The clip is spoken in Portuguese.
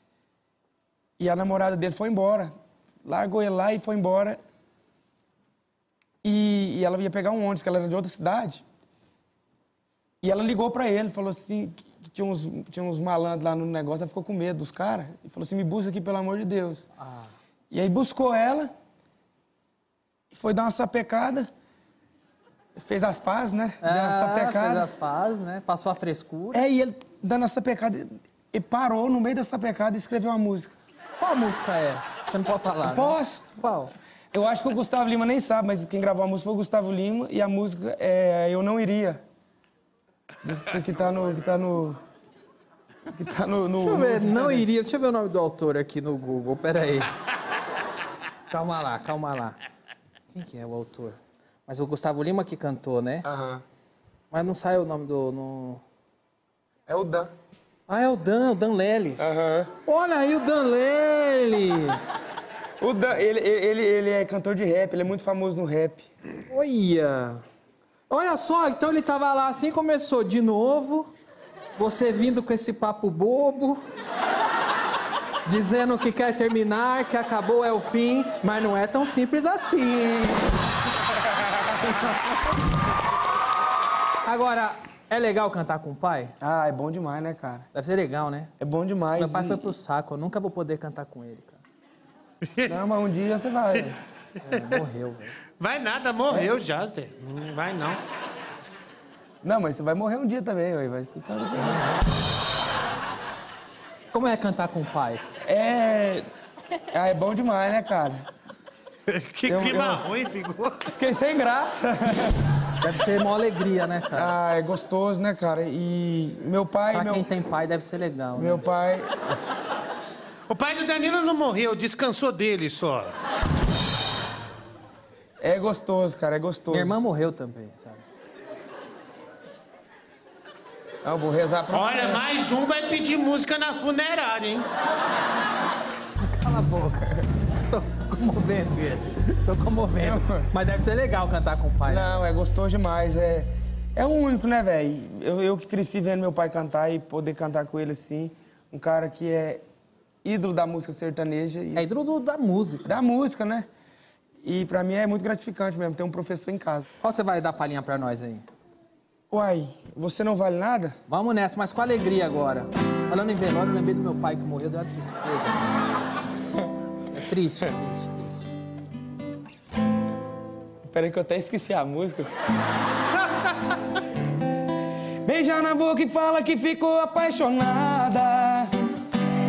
e a namorada dele foi embora. Largou ele lá e foi embora. E, e ela ia pegar um ônibus, que ela era de outra cidade. E ela ligou pra ele, falou assim, que que tinha uns, tinha uns malandros lá no negócio, ela ficou com medo dos caras. E falou assim, me busca aqui, pelo amor de Deus. Ah. E aí buscou ela, e foi dar uma sapecada, fez as pazes, né? Deu uma Ah, fez sapecada. as pazes, né? Passou a frescura. É, e ele, dando essa pecada, ele parou no meio dessa pecada e escreveu uma música. Qual música é? Você não pode falar, né? Posso? Qual? Eu acho que o Gustavo Lima nem sabe, mas quem gravou a música foi o Gustavo Lima e a música é Eu Não Iria. Diz que- Que tá no. Que tá no. Que tá no. no- Deixa eu ver, no- não iria. Deixa eu ver o nome do autor aqui no Google, peraí. Calma lá, calma lá. Quem que é o autor? Mas o Gustavo Lima que cantou, né? Aham. Mas não saiu o nome do. no- É o Dan. Ah, é o Dan, o Dan Lelis. Aham. Olha aí o Dan Lelis! O Dan, ele, ele, ele- ele é cantor de rap, ele é muito famoso no rap. Olha! Olha só, então ele tava lá assim, começou de novo. Você vindo com esse papo bobo. Dizendo que quer terminar, que acabou é o fim, mas não é tão simples assim. Agora, é legal cantar com o pai? Ah, é bom demais, né, cara? Deve ser legal, né? É bom demais. Meu pai e- foi pro saco, eu nunca vou poder cantar com ele, cara. Não, mas um dia você vai. É, morreu, velho. Vai nada, morreu já, Zé. Não vai não. Não, mas você vai morrer um dia também, ué, vai se Como é cantar com o pai? É. Ah, é bom demais, né, cara? Que Eu- clima eu- ruim ficou. Fiquei sem graça. Deve ser uma alegria, né, cara? Ah, é gostoso, né, cara? E meu pai, Pra meu, quem tem pai deve ser legal. né? meu pai. O pai do Danilo não morreu, descansou dele só. É gostoso, cara, é gostoso. Minha irmã morreu também, sabe? Ah, eu vou rezar pra Olha, você. mais um vai pedir música na funerária, hein? Cala a boca. Tô, tô comovendo ele. Tô comovendo. Mas deve ser legal cantar com o pai. né? Não, é gostoso demais. É, é o único, né, velho? Eu, eu que cresci vendo meu pai cantar e poder cantar com ele assim. Um cara que é ídolo da música sertaneja e É ídolo do- da música. da música, né? E pra mim é muito gratificante mesmo ter um professor em casa. Qual você vai dar palhinha pra nós aí? Uai, você não vale nada? Vamos nessa, mas com alegria agora. Falando em velório, eu lembrei do meu pai que morreu, deu uma tristeza. É triste, triste, triste. Peraí que eu até esqueci a música. Beija na boca e fala que ficou apaixonada.